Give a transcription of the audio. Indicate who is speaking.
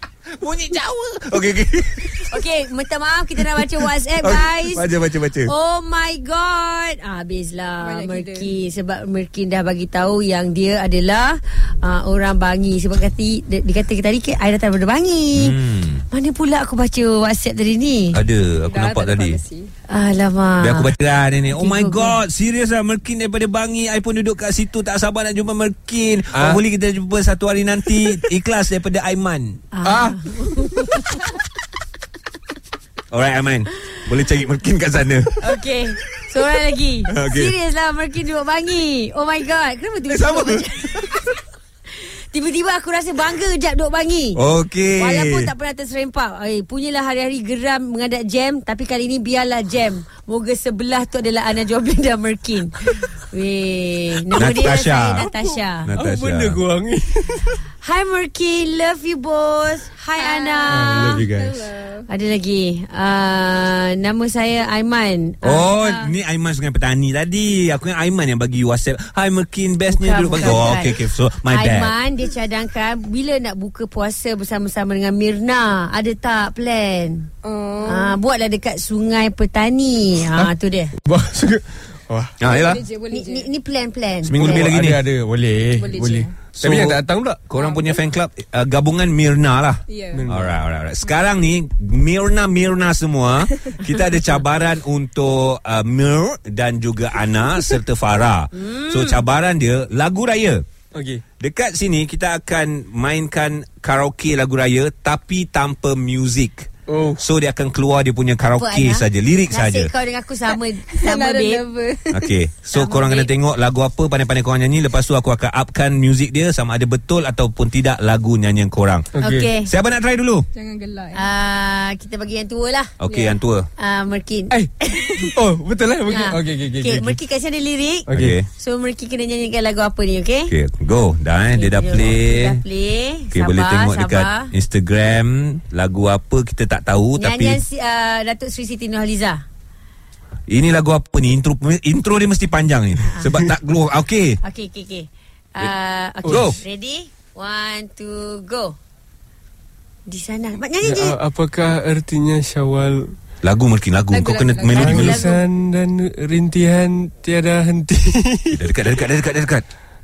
Speaker 1: Bunyi Jawa. Okey okey.
Speaker 2: Okey Minta maaf Kita nak baca WhatsApp guys
Speaker 1: Baca baca baca.
Speaker 2: Oh my god. Ah, habislah
Speaker 3: Banyak
Speaker 2: Merki sebab Merki dah bagi tahu yang dia adalah uh, orang Bangi sebab kata dia, dia kata tadi ke I datang daripada Bangi.
Speaker 1: Hmm.
Speaker 2: Mana pula aku baca WhatsApp tadi ni?
Speaker 1: Ada, aku
Speaker 3: Dah,
Speaker 1: nampak
Speaker 3: tak ada
Speaker 1: tadi.
Speaker 3: privacy.
Speaker 2: Alamak.
Speaker 1: Biar aku baca lah ni. Oh my
Speaker 2: Tiga,
Speaker 1: god, serius lah Merkin daripada Bangi. I pun duduk kat situ tak sabar nak jumpa Merkin.
Speaker 4: Ah.
Speaker 1: Hopefully kita jumpa satu hari nanti. Ikhlas daripada Aiman.
Speaker 4: Ah.
Speaker 1: Alright Aiman. Boleh cari Merkin kat sana.
Speaker 2: Okay Seorang lagi
Speaker 1: Okey.
Speaker 2: okay. Serius lah Merkin duduk bangi Oh my god Kenapa tiba-tiba
Speaker 1: sama.
Speaker 2: aku macam- Tiba-tiba aku rasa bangga Jap duduk bangi
Speaker 1: Okey.
Speaker 2: Walaupun tak pernah terserempak eh, Punyalah hari-hari geram Mengadap jam Tapi kali ni biarlah jam Moga sebelah tu adalah Ana Joblin dan Merkin Weh Nama dia
Speaker 1: Natasha.
Speaker 2: saya Natasha
Speaker 4: Oh,
Speaker 1: Natasha.
Speaker 4: Apa benda korang ni?
Speaker 2: Hi Murky, love you both. Hi Ana.
Speaker 4: Love you guys.
Speaker 2: Ada lagi. Uh, nama saya Aiman.
Speaker 1: Oh,
Speaker 2: Ah,
Speaker 1: ni Aiman dengan petani tadi. Aku ingat Aiman yang bagi WhatsApp. Hi Merkin bestnya
Speaker 2: Bukan,
Speaker 1: dulu bagi.
Speaker 2: bukan,
Speaker 1: Oh,
Speaker 2: bukan.
Speaker 1: okay, okay. So, my bad.
Speaker 2: Aiman dia cadangkan bila nak buka puasa bersama-sama dengan Mirna. Ada tak plan?
Speaker 3: Oh.
Speaker 2: Ah, buatlah dekat Sungai Petani. Ha, tu dia.
Speaker 4: Wah, suka. Wah.
Speaker 1: Ha, yalah.
Speaker 3: Boleh je, boleh
Speaker 2: Ni,
Speaker 3: je.
Speaker 2: ni, ni plan plan.
Speaker 1: Seminggu lebih lagi ni.
Speaker 4: Ada, ada. Boleh.
Speaker 3: Boleh
Speaker 4: Boleh.
Speaker 3: je.
Speaker 4: boleh.
Speaker 1: So-
Speaker 4: Tapi yang tak datang pula.
Speaker 1: Korang punya fan club uh, gabungan Mirna lah.
Speaker 3: Ya.
Speaker 1: Alright, alright, alright. Sekarang ni Mirna Mirna semua, kita ada cabaran untuk uh, Mir dan juga Ana serta Farah.
Speaker 2: Hmm.
Speaker 1: So cabaran dia lagu raya.
Speaker 4: Okey.
Speaker 1: Dekat sini kita akan mainkan karaoke lagu raya tapi tanpa music.
Speaker 4: Oh.
Speaker 1: So dia akan keluar dia punya
Speaker 2: Apa,
Speaker 1: karaoke
Speaker 2: Ana?
Speaker 1: saja, lirik
Speaker 2: Nasib
Speaker 1: saja.
Speaker 2: kau dengan aku sama
Speaker 3: Sama
Speaker 2: sama babe.
Speaker 3: lover.
Speaker 1: Okay So
Speaker 2: Sama,
Speaker 1: korang kena
Speaker 2: babe.
Speaker 1: tengok Lagu apa pandai-pandai korang nyanyi Lepas tu aku akan upkan Music dia Sama ada betul Ataupun tidak Lagu nyanyian korang
Speaker 2: Okey.
Speaker 1: Siapa nak try dulu?
Speaker 3: Jangan gelak.
Speaker 2: Ah, kita bagi yang tua lah.
Speaker 1: Okay yeah. yang tua
Speaker 2: Ah, Merkin.
Speaker 4: Eh. Oh, betul lah. Okey.
Speaker 2: Ah.
Speaker 4: Okey, okey, okey.
Speaker 2: Okay,
Speaker 4: okey.
Speaker 2: Merkin kat sini ada lirik.
Speaker 4: Okey.
Speaker 1: Okay.
Speaker 2: So Merkin kena nyanyikan lagu apa ni, okay?
Speaker 1: Okay go Dah eh Dia dah
Speaker 2: Okey,
Speaker 1: play
Speaker 2: Dia dah play.
Speaker 1: Okay
Speaker 2: sabar,
Speaker 1: boleh tengok
Speaker 2: sabar.
Speaker 1: dekat Instagram Lagu apa kita tak tahu
Speaker 2: Nyanyian
Speaker 1: Tapi
Speaker 2: si, uh, Datuk Sri Siti Nurhaliza.
Speaker 1: Ini lagu apa ni Intro intro dia mesti panjang ni Sebab tak keluar Okay
Speaker 2: Okay, okay, okay. Uh, okay.
Speaker 1: Go.
Speaker 2: Ready? One, two, go. Di sana. Mak nyanyi je.
Speaker 4: Ya, a- Apakah artinya Syawal
Speaker 1: Lagu mungkin lagu.
Speaker 3: Lagu,
Speaker 1: Kau
Speaker 3: lagu,
Speaker 1: kena
Speaker 3: lagu.
Speaker 1: melodi dulu
Speaker 2: Lagu.
Speaker 4: Tangisan dan rintihan tiada henti
Speaker 1: Dah dekat dah dekat dah dekat dah dekat